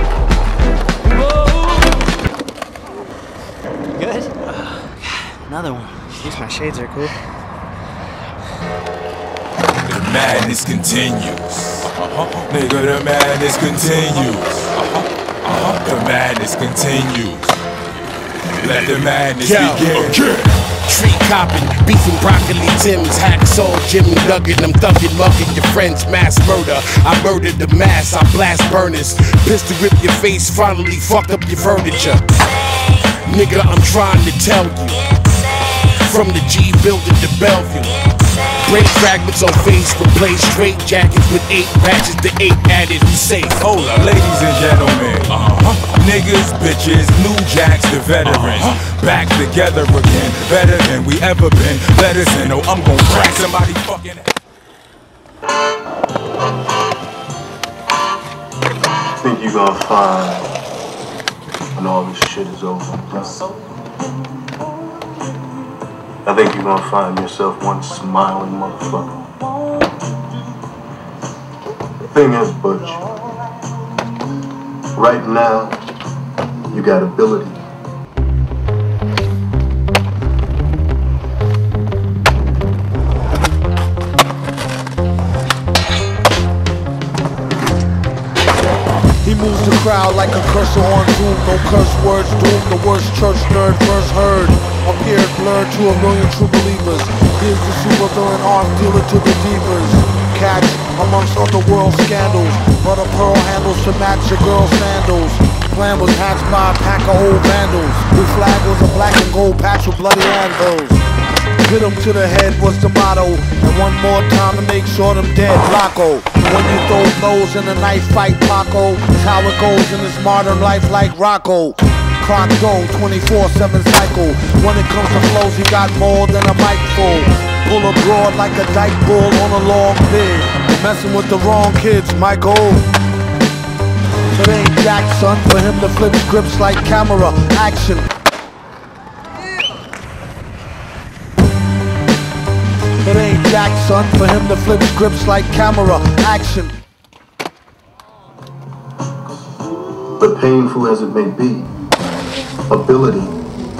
Another one. Jeez, my shades are cool. The madness continues. Uh-huh. Nigga, the madness continues. Uh-huh. Uh-huh. The madness continues. Let the madness Yo, begin. Uh, Tree copping, beefing broccoli, Tim's, hacksaw, Jimmy Nugget. I'm thugging, mugging your friends, mass murder. I murdered the mass, I blast burners. Pistol rip your face, finally fuck up your furniture. Nigga, I'm trying to tell you. From the G building to Bellevue. Break fragments on face, replace straight jackets with eight patches to eight added. We safe. Hold up. Ladies and gentlemen, uh-huh. niggas, bitches, new jacks, the veterans, back together again, better than we ever been. Let us in, oh, I'm gonna crack somebody fucking. think you gonna find when all this shit is over. I think you're gonna find yourself one smiling motherfucker. The thing is, Butch, right now, you got ability. He moves the crowd like a cursor on Zoom. No curse words, doom. The worst church nerd first heard. Appeared blurred to a million true believers. Here's the super villain arm dealer to the divas. Catch amongst underworld scandals. But a pearl handles to match your girl's sandals. Plan was hatched by a pack of old vandals. Whose flag was a black and gold patch with bloody anvils. Hit him to the head was the motto. And one more time to make sure them dead, Rocco. When you throw blows in a knife fight, Paco. It's how it goes in this modern life like Rocco. Clock go, 24-7 cycle. When it comes to flows, you got more than a mic full. Pull a broad like a dyke bull on a long bid. Messing with the wrong kids, Michael. It ain't Jack, son, for him to flip scripts like camera action. It ain't Jack, son, for him to flip scripts like camera action. But painful as it may be, ability